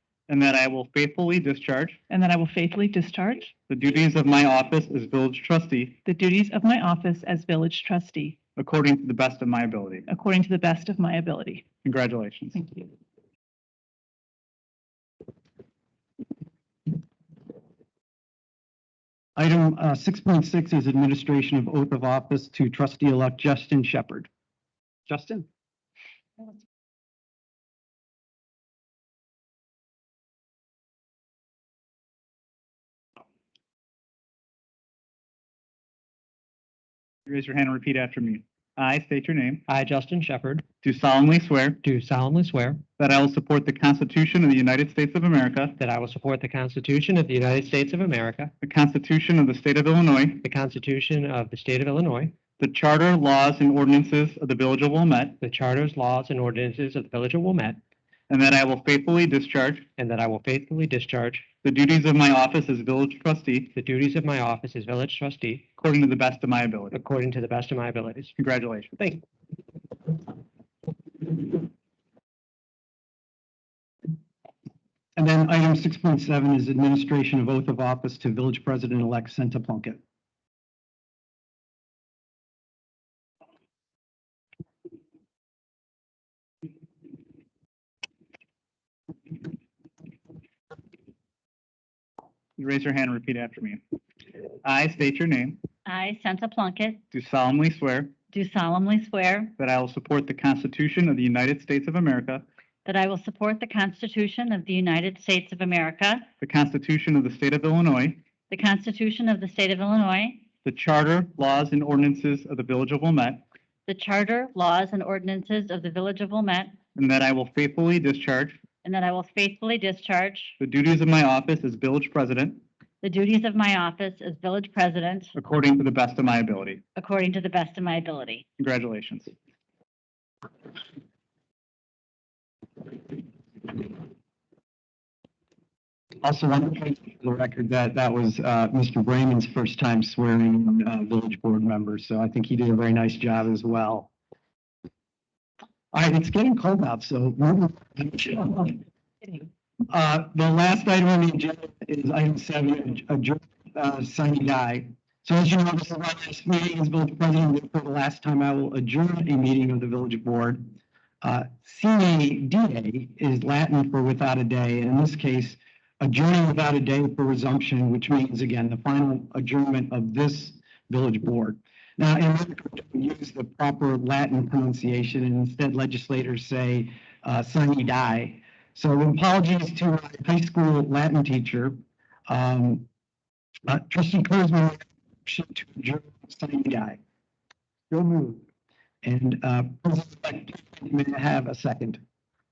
and that I will faithfully discharge and that I will faithfully discharge the duties of my office as Village Trustee the duties of my office as Village Trustee according to the best of my ability. according to the best of my ability. Congratulations. Thank you. Item uh, 6.6 is administration of oath of office to trustee-elect Justin Shepherd. Justin? Raise your hand and repeat after me. I state your name. I, Justin Shepherd, Do solemnly swear do solemnly swear that I will support the Constitution of the United States of America, that I will support the Constitution of the United States of America, the Constitution of the State of Illinois, the Constitution of the State of Illinois, the Charter, laws, and ordinances of the Village of Wilmette, the Charters, laws, and ordinances of the Village of Wilmette, and that I will faithfully discharge and that I will faithfully discharge the duties of my office as Village Trustee the duties of my office as Village Trustee according to the best of my ability. according to the best of my abilities. Congratulations. Thank you. And then item six point seven is administration of oath of office to village president-elect Senta Plunkett. You Raise your hand and repeat after me. I state your name. I, Santa Plunkett, Do solemnly swear do solemnly swear that I will support the Constitution of the United States of America, that I will support the Constitution of the United States of America, the Constitution of the State of Illinois, the Constitution of the State of Illinois, the Charter, laws, and ordinances of the Village of Wilmette, the Charter, laws, and ordinances of the Village of Wilmette, and that I will faithfully discharge and that I will faithfully discharge the duties of my office as Village President the duties of my office as Village President according to the best of my ability. according to the best of my ability. Congratulations. Also, I want to place for the record that that was uh, Mr. Brayman's first time swearing uh, village board members, so I think he did a very nice job as well. All right, it's getting cold out, so. we're- Uh, The last item on the agenda is item seven, adjourn, uh, Sunny Guy. So as you know, this is my last meeting as village president, for the last time I will adjourn a meeting of the village board. Uh, Sine die is Latin for without a day, and in this case, adjourning without a day for resumption, which means again, the final adjournment of this village board. Now, in order to use the proper Latin pronunciation, and instead legislators say, uh, sine die. So apologies to my high school Latin teacher. Um, uh, trustee Kuzma, motion to adjourn sine die. So moved. And, uh, President-elect, may I have a second?